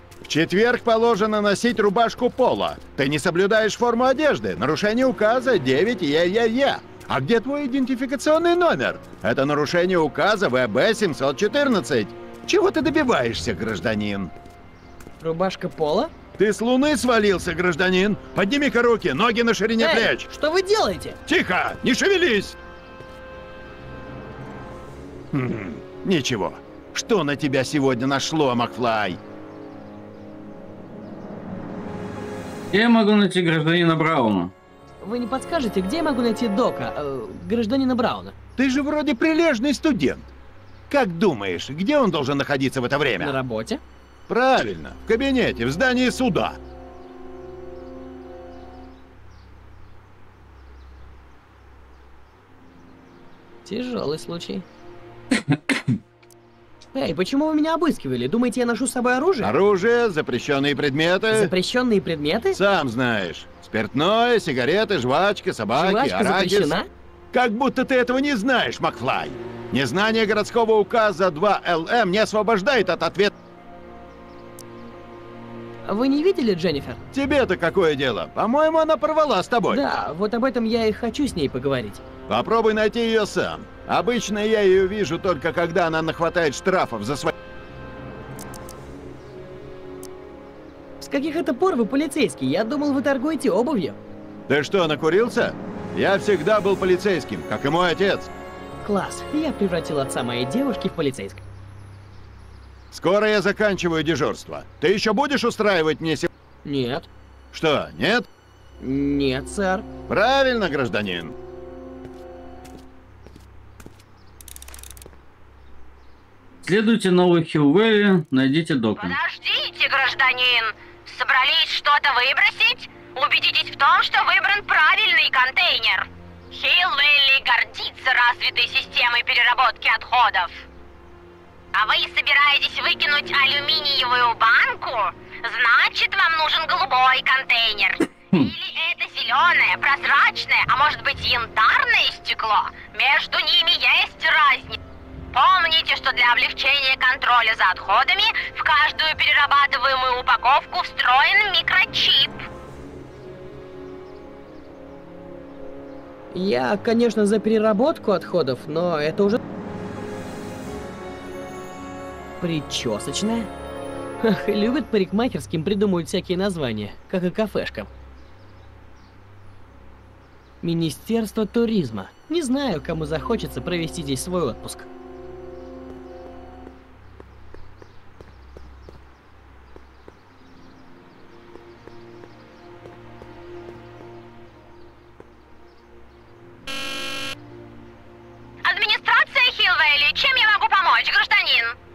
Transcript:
В четверг положено носить рубашку пола. Ты не соблюдаешь форму одежды. Нарушение указа 9 е А где твой идентификационный номер? Это нарушение указа ВБ 714. Чего ты добиваешься, гражданин? Рубашка пола? Ты с луны свалился, гражданин? Подними-ка руки, ноги на ширине Эй, плеч. что вы делаете? Тихо! Не шевелись! Хм, ничего. Что на тебя сегодня нашло, Макфлай? Я могу найти гражданина Брауна. Вы не подскажете, где я могу найти Дока, э, гражданина Брауна? Ты же вроде прилежный студент. Как думаешь, где он должен находиться в это На время? работе? Правильно, в кабинете, в здании суда. Тяжелый случай. Эй, почему вы меня обыскивали? Думаете, я ношу с собой оружие? Оружие, запрещенные предметы. Запрещенные предметы? Сам знаешь. Спиртное, сигареты, жвачка, собаки, Жвачка арахис. запрещена? Как будто ты этого не знаешь, Макфлай. Незнание городского указа 2ЛМ не освобождает от ответа. Вы не видели Дженнифер? Тебе-то какое дело? По-моему, она порвала с тобой. Да, вот об этом я и хочу с ней поговорить. Попробуй найти ее сам. Обычно я ее вижу только когда она нахватает штрафов за свои... каких это пор вы полицейский? Я думал, вы торгуете обувью. Ты что, накурился? Я всегда был полицейским, как и мой отец. Класс, я превратил отца моей девушки в полицейского. Скоро я заканчиваю дежурство. Ты еще будешь устраивать мне се... Нет. Что, нет? Нет, сэр. Правильно, гражданин. Следуйте новый Хилл Вэлли, найдите Дока. Подождите, гражданин! Собрались что-то выбросить? Убедитесь в том, что выбран правильный контейнер. Хилл-Вэлли гордится развитой системой переработки отходов. А вы собираетесь выкинуть алюминиевую банку? Значит, вам нужен голубой контейнер. Или это зеленое, прозрачное, а может быть янтарное стекло. Между ними есть разница. Помните, что для облегчения контроля за отходами в каждую перерабатываемую упаковку встроен микрочип. Я, конечно, за переработку отходов, но это уже... Причесочная? Ах, любят парикмахерским придумывать всякие названия, как и кафешкам. Министерство туризма. Не знаю, кому захочется провести здесь свой отпуск. Помочь, гражданин?